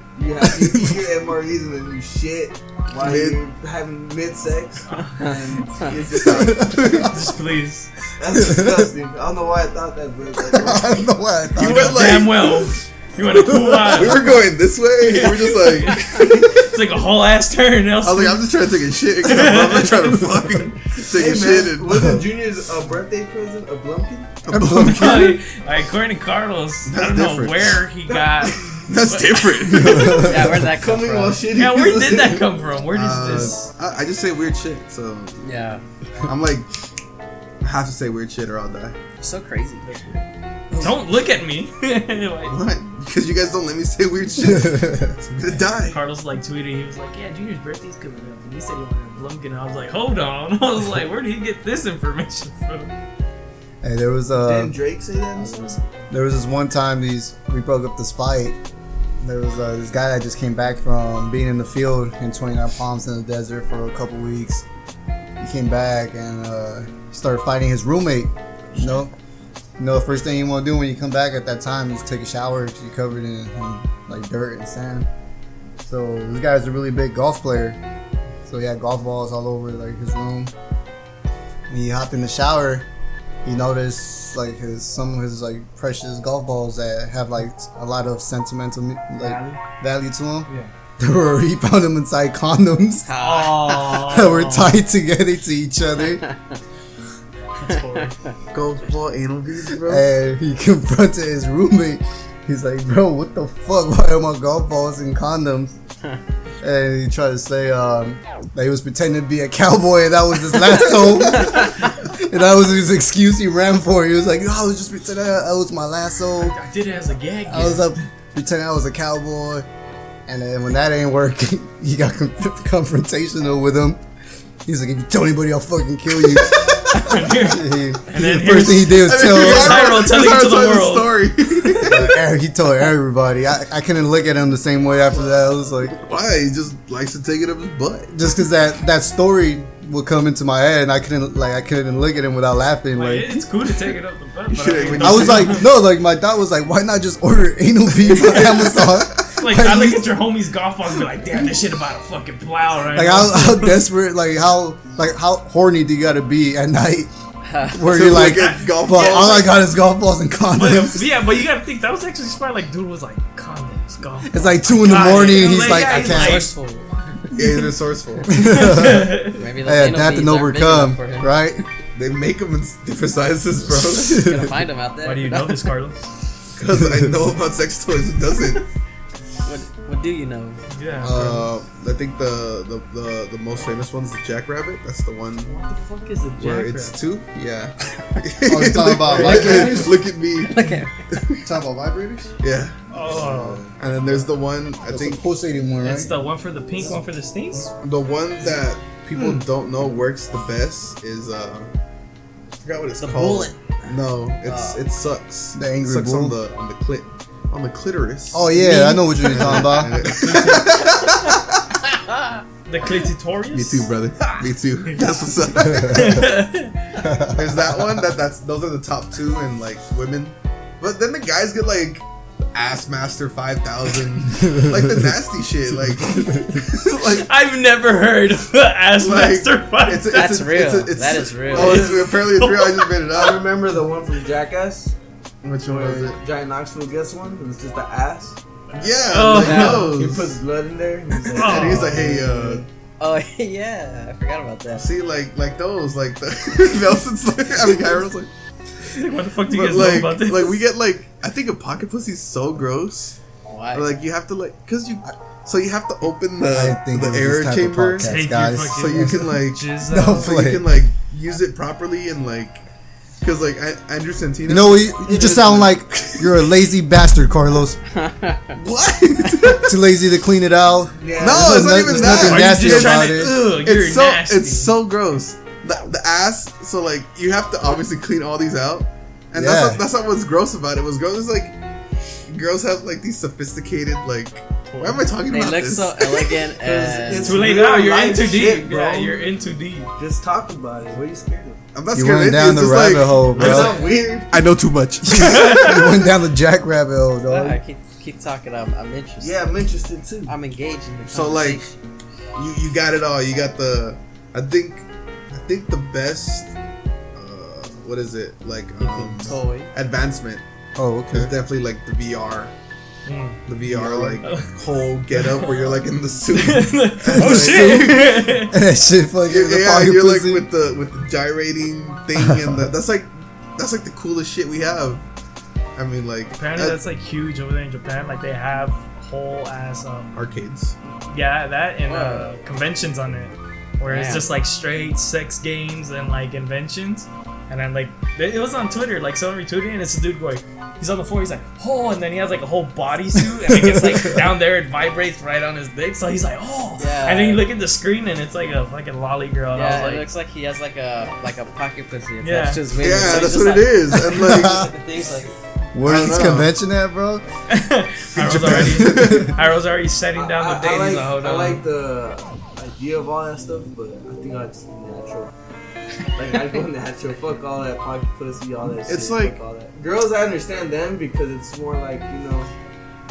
you have you eat your MREs and then E you shit while Mid- you're having mid sex. And it's just like, you Just please. that's disgusting. I don't know why I thought that, but it's like, I don't know why I thought. went Damn like well. You wanna cool out? we were going this way. We were just like it's like a whole ass turn. I was like, I'm just trying to take a shit. I'm not trying to fucking take hey a shit. man, And, wasn't Junior's uh, birthday present a blumpkin? like, according to Carlos, I That's don't know different. where he got. That's different. Yeah, where'd that come Coming all from? shitty. Yeah, where did that come from? Where does Uh, this? I, I just say weird shit, so Yeah. I'm like, I have to say weird shit or I'll die. So crazy. Don't look at me. Like, What? Because you guys don't let me say weird shit. I'm gonna die. Carlos like tweeted. He was like, "Yeah, Junior's birthday's coming up," and he said he wanted a Blumpkin. I was like, "Hold on!" I was like, "Where did he get this information from?" hey, there was uh, Didn't Drake say that? in the song? there was this one time these we broke up this fight. There was uh, this guy that just came back from being in the field in 29 Palms in the desert for a couple weeks. He came back and uh, started fighting his roommate. You know, you know, the first thing you want to do when you come back at that time is take a shower because you're covered in, in like dirt and sand. So this guy's a really big golf player. So he had golf balls all over like his room. And he hopped in the shower he noticed like his some of his like precious golf balls that have like a lot of sentimental like value, Value? to him. Yeah. They were he found them inside condoms Ah. that Oh, were tied together to each other, Golf ball anal beads, bro. and he confronted his roommate. He's like, "Bro, what the fuck? Why are my golf balls in condoms?" And he tried to say um, that he was pretending to be a cowboy, and that was his lasso, and that was his excuse he ran for. He was like, "No, I was just pretending that was my lasso." I did it as a gag. I was up pretending I was a cowboy, and then when that ain't work, he got con- confrontational with him. He's like, if you tell anybody, I'll fucking kill you. and He- then the first thing he did was tell here's Tyrone telling it to the world. story. Eric. He told everybody. I, I couldn't look at him the same way after that. I was like, Why? He just likes to take it up his butt. just because that that story would come into my head, and I couldn't like I couldn't look at him without laughing. like, Like it's cool to take it up the butt, but Yeah, I, when mean, you I was like, no, like my thought was like, why not just order anal beads on Amazon? like I look at your homie's golf ball and be like, damn, this shit about a fucking plow right Like now. how, how desperate, like how like how horny do you gotta be at night where you're like, look at golf fuck, oh all I balls. got is golf balls and But, condoms. yeah, but you gotta think that was actually smart. Like, dude was like, condoms, golf. It's like two in the God, morning. yeah, and He's like, like, yeah, I he's can't. Resourceful. Yeah, he's resourceful. Maybe I like adapt and overcome, right? they make them in s- different sizes, bro. Gonna find him out there. Why do you know this, Carlos? Because I know about sex toys. It doesn't. What, what do you know? Yeah. Uh, I think the, the the the most famous one is the jackrabbit. That's the one What the fuck is a where jackrabbit? it's two. Yeah. Oh, you're talking about Look- vibrators? Look at me. Okay. Talking about vibrators. Yeah. oh, And then there's the one I That's think a pulsating one, right? it's the one for the pink, one for the stinks. the one that people Hmm. don't know works the best is uh I forgot what it's The called. bullet. Uh. No, it's it sucks. The angry sucks on bull? the on the clit on the clitoris. oh yeah, I know what you're talking about. The clitorius. Me too, brother. Me too. That's what's up. There's that one. That that's those are the top two in like women. But then the guys get like ass master five thousand, like the nasty shit. Like, like I've never heard of the ass Like, master fight. it's, a- it's, That- That's a- real. It's a- it's- That is real. Oh, it's, apparently it's real. I just made it I up. remember the one from Jackass Which one was where it? Giant Knoxville gets one. It was just an ass. Yeah. Oh, like, yeah. those. He puts blood in there. And he's Oh. like, And he's like, hey, uh, Oh yeah, I forgot about that. see, like, like those, like the Nelson's. Like, I mean, Kyron's like. what the fuck do you But guys like, know about this? like we get like I think a pocket pussy's so gross. Why? Like you have to like because you so you have to open I the think the it was air this type chamber of Take podcast, your guys. fucking- so you can like Jizz No. out. so you Play. can like use it properly and like because like I, Andrew Santino. You know, you, you just sound like you're a lazy bastard, Carlos. what? Too lazy to clean it out. yeah, No, it's There's no- not even there's that. nothing Are you nasty just about trying to- it. Ugh, Oh, you're it's so nasty. it's so gross. The, the ass. So like you have to obviously clean all these out, and that's Yeah. not, that's not what's gross about it. What's gross is like girls have like these sophisticated like. Why am I talking they about look this? so elegant and it's Too late real now. You're in life too shit, deep, bro. Yeah, you're in too deep. Just talk about it. What are you scared of? I'm not You scared. went It- down it's the just like- rabbit hole, I bro. know- It's not weird. I know too much. you went down the jackrabbit hole, dog. I keep keep talking. I'm, I'm interested. Yeah, I'm interested too. I'm engaged in the So, like- conversation. you you got it all. You got the. I think, I think the best. Uh, what is it like? Um, toy. advancement Oh, is okay. definitely like the VR. Mm. The VR Oh. like whole getup where you're like in the suit. oh shit! And that shit fucking yeah, the yeah, pocket you're like pussy. with the with the gyrating thing and the, that's like that's like the coolest shit we have. I mean, like Apparently uh, that's like huge over there in Japan. Like they have whole ass um, arcades. yeah that and uh, Wow. conventions on it, where it's Man. just like straight sex games and like inventions. And then like it it was on Twitter, like someone retweeted it, and it's a dude going, he's on the floor, he's like, oh, and then he has like a whole bodysuit, and it gets like down there, it vibrates right on his dick, so he's like, oh, Yeah. and then you look at the screen and it's like a fucking lolly girl, and Yeah, I was it like, looks like he has like a like a pocket pussy attached Yeah. to his wiener. Yeah, so that's he's what just it is. And like like, Things like I Where's don't this know. convention at, bro? Harold's already, Harold's already setting down the I, I, date. I, He's like, like, hold I on. like the idea of all that stuff, but I think I just be natural. Like I go natural. Fuck all that pocket pussy, all that. It's shit, like- fuck all that. girls. I understand them because it's more like you know.